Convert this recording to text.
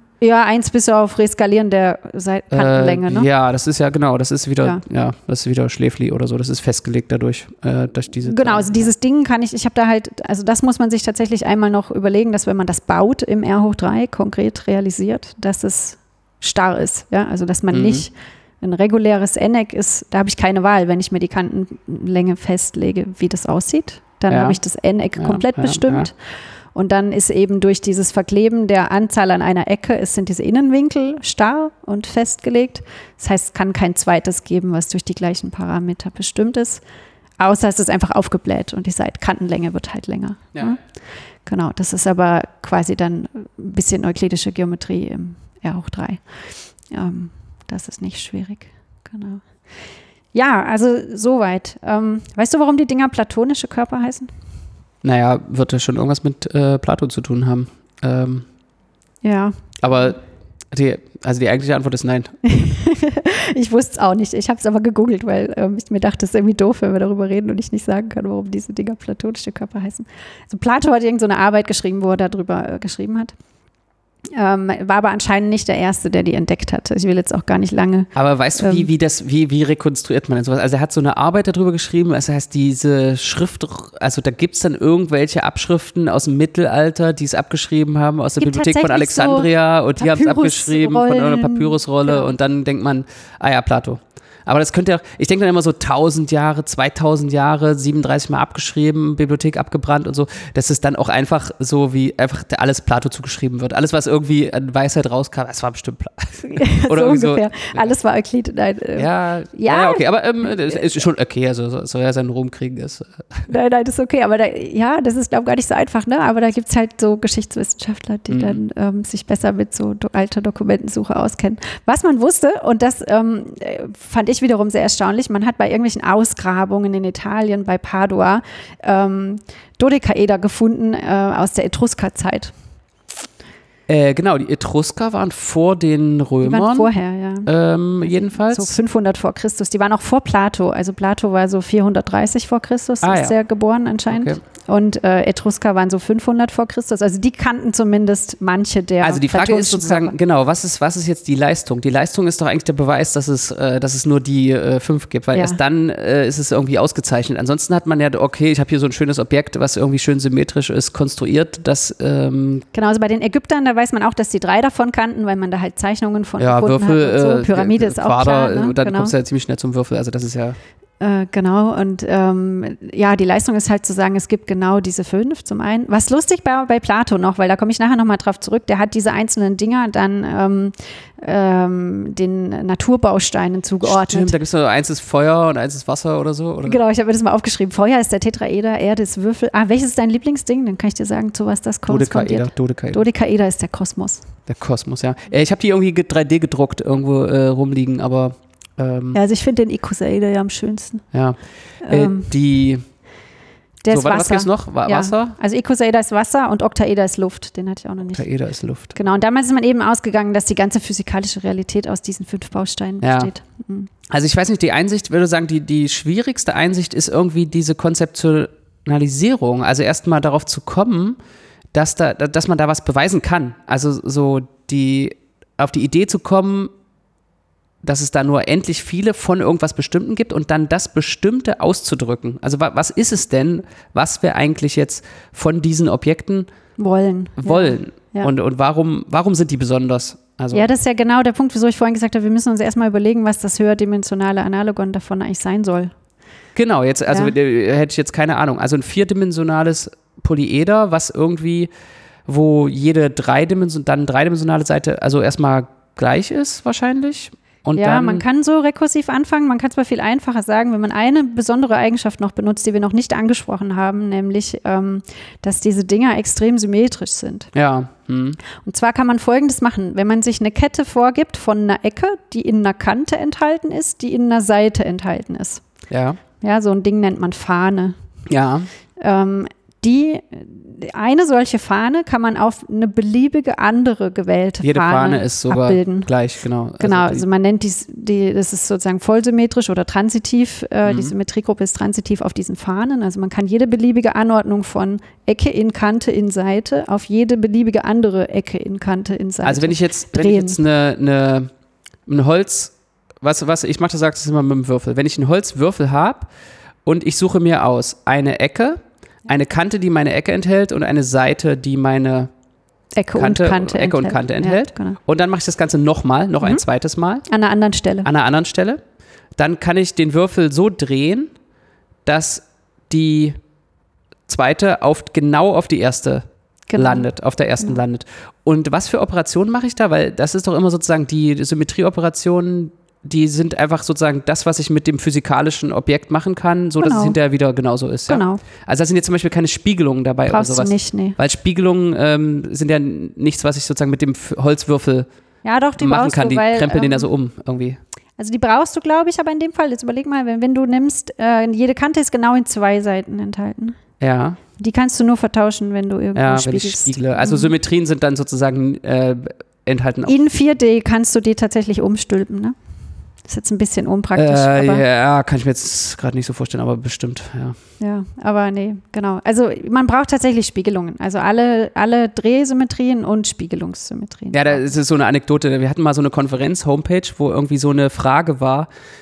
Ja, eins bis auf Reskalieren der Seit- Kantenlänge, äh, ne? Ja, das ist ja genau, das ist wieder, ja, Ja. das ist wieder Schläfli oder so, das ist festgelegt dadurch, äh, durch diese. Genau, also dieses Ding kann ich, ich habe da halt, also das muss man sich tatsächlich einmal noch überlegen, dass wenn man das baut im R hoch 3 konkret realisiert, dass es starr ist. Ja? Also dass man Mhm. nicht ein reguläres Eneck ist, da habe ich keine Wahl, wenn ich mir die Kantenlänge festlege, wie das aussieht. Dann Ja. habe ich das N-Eck Ja, komplett ja, bestimmt. Und dann ist eben durch dieses Verkleben der Anzahl an einer Ecke, es sind diese Innenwinkel starr und festgelegt. Das heißt, es kann kein zweites geben, was durch die gleichen Parameter bestimmt ist. Außer es ist einfach aufgebläht und die Seitkantenlänge wird halt länger. Ja. ne? Genau, das ist aber quasi dann ein bisschen euklidische Geometrie im R hoch 3. Ähm, das ist nicht schwierig. Genau. Ja, also soweit. Ähm, weißt du, warum die Dinger platonische Körper heißen? Naja, wird ja schon irgendwas mit äh, Plato zu tun haben. Ähm, Ja, aber die, also die eigentliche Antwort ist nein. ich wusste es auch nicht. Ich habe es aber gegoogelt, weil ähm, ich mir dachte, es ist irgendwie doof, wenn wir darüber reden und ich nicht sagen kann, warum diese Dinger platonische Körper heißen. Also Plato hat irgendeine so eine Arbeit geschrieben, wo er darüber äh, geschrieben hat. Ähm, war aber anscheinend nicht der Erste, der die entdeckt hat. Ich will jetzt auch gar nicht lange Aber weißt du, wie, Ähm. wie das, wie, wie rekonstruiert man denn sowas? Also er hat so eine Arbeit darüber geschrieben, das heißt, diese Schrift, also da gibt es dann irgendwelche Abschriften aus dem Mittelalter, die es abgeschrieben haben aus der Gibt Bibliothek von tatsächlich so Alexandria und die haben es abgeschrieben von einer Papyrusrollen. Papyrusrolle Genau. und dann denkt man, ah ja, Plato. Aber das könnte ja, ich denke dann immer so 1000 Jahre, 2000 Jahre, 37 Mal abgeschrieben, Bibliothek abgebrannt und so, dass es dann auch einfach so wie einfach alles Plato zugeschrieben wird. Alles, was irgendwie an Weisheit rauskam, das war bestimmt Plato. so irgendwie so- ungefähr. Alles war Euklid. Nein, äh, Ja, Ja. ja, okay, aber ähm, das ist schon okay, also so- soll ja sein Ruhm kriegen ist. äh, nein, nein, das ist okay. Aber da, ja, das ist, glaube ich, gar nicht so einfach. Ne? Aber da gibt es halt so Geschichtswissenschaftler, die dann ähm, sich besser mit so do alter Dokumentensuche auskennen. Was man wusste, und das ähm, äh, fand ich wiederum sehr erstaunlich, man hat bei irgendwelchen Ausgrabungen in Italien, bei Padua, ähm, Dodekaeder gefunden äh, aus der Etruskerzeit. Äh, genau, die Etrusker waren vor den Die waren Römern. vorher, ja. ähm, jedenfalls. So 500 vor Christus. Die waren auch vor Plato. Also Plato war so 430 vor Christus, Ah, ist ja. er geboren anscheinend. Okay. Und äh, Etrusker waren so 500 vor Christus. Also die kannten zumindest manche der. also die Frage ist platonischen sozusagen, Körper. genau, was ist, was ist jetzt die Leistung? Die Leistung ist doch eigentlich der Beweis, dass es, äh, dass es nur die äh, fünf gibt, weil Ja. erst dann äh, ist es irgendwie ausgezeichnet. Ansonsten hat man ja, okay, ich habe hier so ein schönes Objekt, was irgendwie schön symmetrisch ist, konstruiert, das ähm, Genau, also bei den Ägyptern, da weiß man auch, dass die drei davon kannten, weil man da halt Zeichnungen von ja, gefunden Würfel, hat. Und so. äh, Pyramide ist auch Quader, äh, klar. Ne? und dann genau. kommst du ja ziemlich schnell zum Würfel. Also das ist ja. Äh, genau, und ähm, ja, die Leistung ist halt zu sagen, es gibt genau diese fünf zum einen. Was lustig bei, bei Plato noch, weil da komme ich nachher nochmal drauf zurück, der hat diese einzelnen Dinger dann ähm, ähm, den Naturbausteinen zugeordnet. Stimmt, da gibt es nur eins ist Feuer und eins ist Wasser oder so. Oder? Genau, ich habe mir das mal aufgeschrieben. Feuer ist der Tetraeder, Erde ist Würfel. Ah, welches ist dein Lieblingsding? Dann kann ich dir sagen, zu was das Dodekaeder, Mhm. korrespondiert. Dodekaeder. Dodekaeder ist der Kosmos. Der Kosmos, ja. Äh, Ich habe die irgendwie ge- 3D gedruckt irgendwo äh, rumliegen, aber ähm, Ja, also ich finde den Ikosaeder ja am schönsten. ja. Äh, Ähm, die, Der so, ist warte, was Wasser. gibt's noch? Wa Ja. Wasser? Also Ikosaeder ist Wasser und Oktaeder ist Luft. Den hatte ich auch noch nicht. Taeda ist Luft. Genau, und damals ist man eben ausgegangen, dass die ganze physikalische Realität aus diesen fünf Bausteinen Ja. besteht. Also ich weiß nicht, die Einsicht, würde sagen, die, die schwierigste Einsicht ist irgendwie diese Konzeptionalisierung. Also erstmal darauf zu kommen, dass, da, dass man da was beweisen kann. Also so die, auf die Idee zu kommen, dass es da nur endlich viele von irgendwas Bestimmten gibt und dann das Bestimmte auszudrücken. Also wa was ist es denn, was wir eigentlich jetzt von diesen Objekten Wollen. wollen? Ja. Und, und warum, warum sind die besonders? Also, Ja, das ist ja genau der Punkt, wieso ich vorhin gesagt habe, wir müssen uns erstmal überlegen, was das höherdimensionale Analogon davon eigentlich sein soll. Genau, jetzt, also Ja. äh, hätte ich jetzt keine Ahnung. Also ein vierdimensionales Polyeder, was irgendwie, wo jede dreidimension, dann dreidimensionale Seite, also erstmal gleich ist wahrscheinlich. Und ja, dann, man kann so rekursiv anfangen, man kann es mal viel einfacher sagen, wenn man eine besondere Eigenschaft noch benutzt, die wir noch nicht angesprochen haben, nämlich, ähm, dass diese Dinger extrem symmetrisch sind. Ja, hm. Und zwar kann man Folgendes machen. Wenn man sich eine Kette vorgibt von einer Ecke, die in einer Kante enthalten ist, die in einer Seite enthalten ist. ja, Ja, so ein Ding nennt man Fahne. ja. Ähm, die eine solche Fahne kann man auf eine beliebige andere gewählte Jede Fahne, Fahne, ist sogar abbilden. gleich, genau. Genau, die- also man nennt dies, die, das ist sozusagen vollsymmetrisch oder transitiv. Äh, Mhm. Die Symmetriegruppe ist transitiv auf diesen Fahnen. Also man kann jede beliebige Anordnung von Ecke in Kante in Seite auf jede beliebige andere Ecke in Kante in Seite. also wenn ich jetzt, wenn ich drehen. jetzt eine, eine, ein Holz, was, was ich mache, sagst du immer mit dem Würfel. Wenn ich einen Holzwürfel habe und ich suche mir aus eine Ecke, eine Kante, die meine Ecke enthält und eine Seite, die meine Ecke Kante- und Kante Ecke und Kante enthält. Ja, genau. Und dann mache ich das Ganze nochmal, noch ein zweites Mal, An einer anderen Stelle. an einer anderen Stelle. Dann kann ich den Würfel so drehen, dass die zweite auf, genau auf die erste Genau. landet, auf der ersten landet. Und was für Operationen mache ich da? Weil das ist doch immer sozusagen die Symmetrieoperationen, die sind einfach sozusagen das, was ich mit dem physikalischen Objekt machen kann, so dass Genau. es hinterher wieder genauso ist. Ja? Genau. Also da sind jetzt zum Beispiel keine Spiegelungen dabei Brauchst oder sowas. du nicht, nee. Weil Spiegelungen ähm, sind ja nichts, was ich sozusagen mit dem F- Holzwürfel Ja, doch, die machen brauchst kann, du, die weil, krempeln den ähm, da so um irgendwie. Also die brauchst du, glaube ich, aber in dem Fall, jetzt überleg mal, wenn, wenn du nimmst, äh, jede Kante ist genau in zwei Seiten enthalten. Ja, Die kannst du nur vertauschen, wenn du irgendwie ja wenn ich spiegelst. Mhm. spiegle. Also Symmetrien sind dann sozusagen äh, enthalten. auch- in 4D kannst du die tatsächlich umstülpen, ne? Ist jetzt ein bisschen unpraktisch, Äh, aber, ja, kann ich mir jetzt gerade nicht so vorstellen, aber bestimmt, ja. ja, aber nee, genau. Also man braucht tatsächlich Spiegelungen. Also alle, alle Drehsymmetrien und Spiegelungssymmetrien. Ja, da ist es so eine Anekdote. Wir hatten mal so eine Konferenz-Homepage, wo irgendwie so eine Frage war,